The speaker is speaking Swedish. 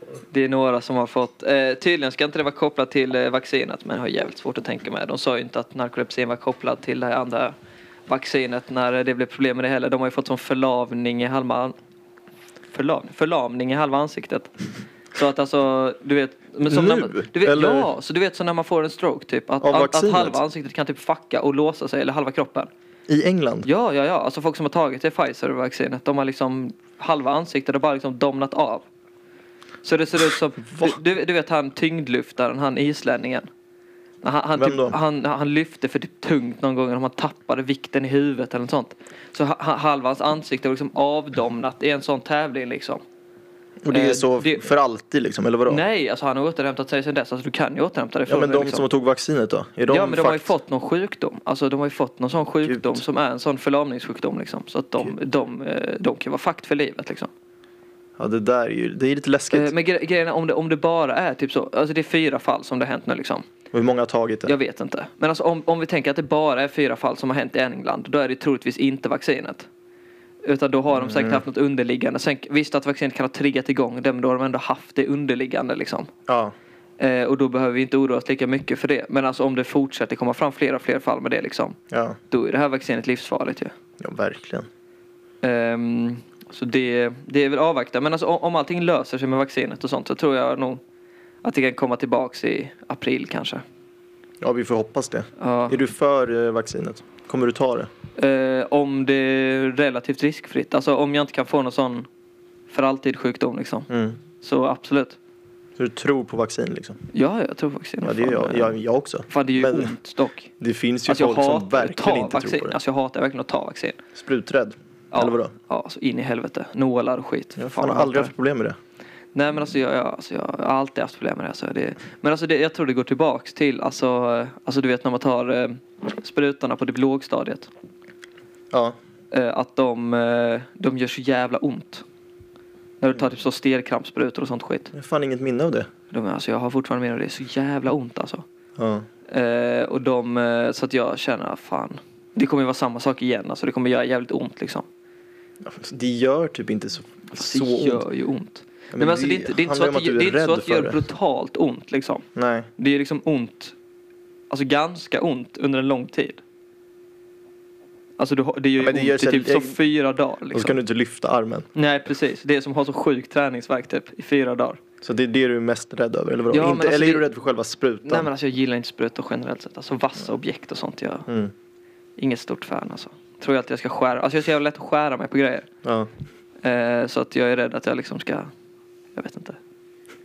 Det är några som har fått. Eh, tydligen ska inte det vara kopplat till eh, vaccinet men jag har jävligt svårt att tänka mig. De sa ju inte att narkolepsin var kopplad till det här andra vaccinet när eh, det blev problem med det heller. De har ju fått sån förlamning i halva an- förlam, förlamning i halva ansiktet. Så att alltså, du vet. Men som Nu? när man, du vet, Eller? Ja, så du vet så när man får en stroke typ. Att, Av att, att vaccinet? halva ansiktet kan typ fucka och låsa sig eller halva kroppen. I England? Ja, ja, ja. Alltså folk som har tagit det Pfizer-vaccinet, de har liksom halva ansiktet har bara liksom domnat av. Så det ser ut som, du, du, du vet han tyngdlyftaren, han islänningen. Han, han, Vem typ, då? han, han lyfte för typ tungt någon gång, om han tappade vikten i huvudet eller något sånt. Så ha, ha- halva hans ansikte var liksom avdomnat i en sån tävling liksom. Och det Eh, är så det- för alltid liksom, eller vadå? Nej, alltså han har återhämtat sig sedan dess. Alltså du kan ju återhämta dig ja från men det, de liksom. som tog vaccinet då? Är de ja men de har ju fucked? fått någon sjukdom. Alltså de har ju fått någon sån sjukdom som är en sån förlamningssjukdom liksom. Så att de, de, eh, de kan vara fakt för livet liksom. Ja det där är ju, det är lite läskigt. Eh, Men gre- grejen är om det, om det bara är typ så. Alltså det är fyra fall som det har hänt nu liksom. Och hur många har tagit det? Jag vet inte. Men alltså om, om vi tänker att det bara är fyra fall som har hänt i England. Då är det troligtvis inte vaccinet. Utan då har de Mm. säkert haft något underliggande. Sen, visst att vaccinet kan ha triggat igång det men då har de ändå haft det underliggande liksom. Ja. Eh, och då behöver vi inte oroa oss lika mycket för det. Men alltså om det fortsätter komma fram flera och fler fall med det liksom. Ja. Då är det här vaccinet livsfarligt ju. ja, verkligen. Ehm, så det, det är väl avvakta. Men alltså, om, om allting löser sig med vaccinet och sånt så tror jag nog att det kan komma tillbaks i april kanske. Ja vi får hoppas det. Ja. Är du för eh, vaccinet? Kommer du ta det? Eh, om det är relativt riskfritt. Alltså om jag inte kan få någon sån för alltid sjukdom liksom. Mm. Så absolut. Så du tror på vaccin liksom? Ja, jag tror vaccinet. Ja det gör jag, Fan, jag, jag också. Fan det är ju Men- ont dock. Det finns ju Alltså jag folk som hatar att ta verkligen inte tror vaccin. på det. Alltså jag hatar verkligen att ta vaccin. Spruträdd? Ja. Eller vadå? Ja, så in i helvete. Nålar och skit. Jag Fan, fan, har jag aldrig hatar det. haft problem med det. Nej men alltså jag, jag, alltså jag har alltid haft problem med det. Alltså det men alltså det, jag tror det går tillbaks till alltså, eh, alltså du vet när man tar eh, sprutorna på det lågstadiet. Ja. Eh, att de, eh, de gör så jävla ont. När du tar typ så stelkrampssprutor och sånt skit. Jag har fan inget minne av det. De, alltså jag har fortfarande med det. Det är så jävla ont alltså. Ja. Eh, och de, eh, så att jag känner fan. Det kommer ju vara samma sak igen. Alltså det kommer göra jävligt ont liksom. Det gör typ inte så, Fast det så ont. gör ju ont. Nej, men men alltså, det det, är inte- det är inte så handlar ju att om det att du gör- är det är inte så rädd att det gör för det. brutalt ont liksom. Nej. Det är liksom ont, alltså ganska ont under en lång tid. Alltså du, har- det gör ju men det ont gör i sig- typ så jag- fyra dagar. Och så kan Liksom. du inte lyfta armen. Nej precis, det är som har så sjuk träningsvärk typ i fyra dagar. Så det är det du är mest rädd över? Eller, vadå? Ja, men inte, alltså eller är du det- rädd för själva sprutan? Nej men alltså jag gillar inte sprutor generellt sett. Alltså vassa objekt och sånt. Jag är mm. inget stort fan alltså. Tror jag att jag ska skära, alltså jag är så jävla lätt att skära mig på grejer. ja. Eh, så att jag är rädd att jag liksom ska, jag vet inte.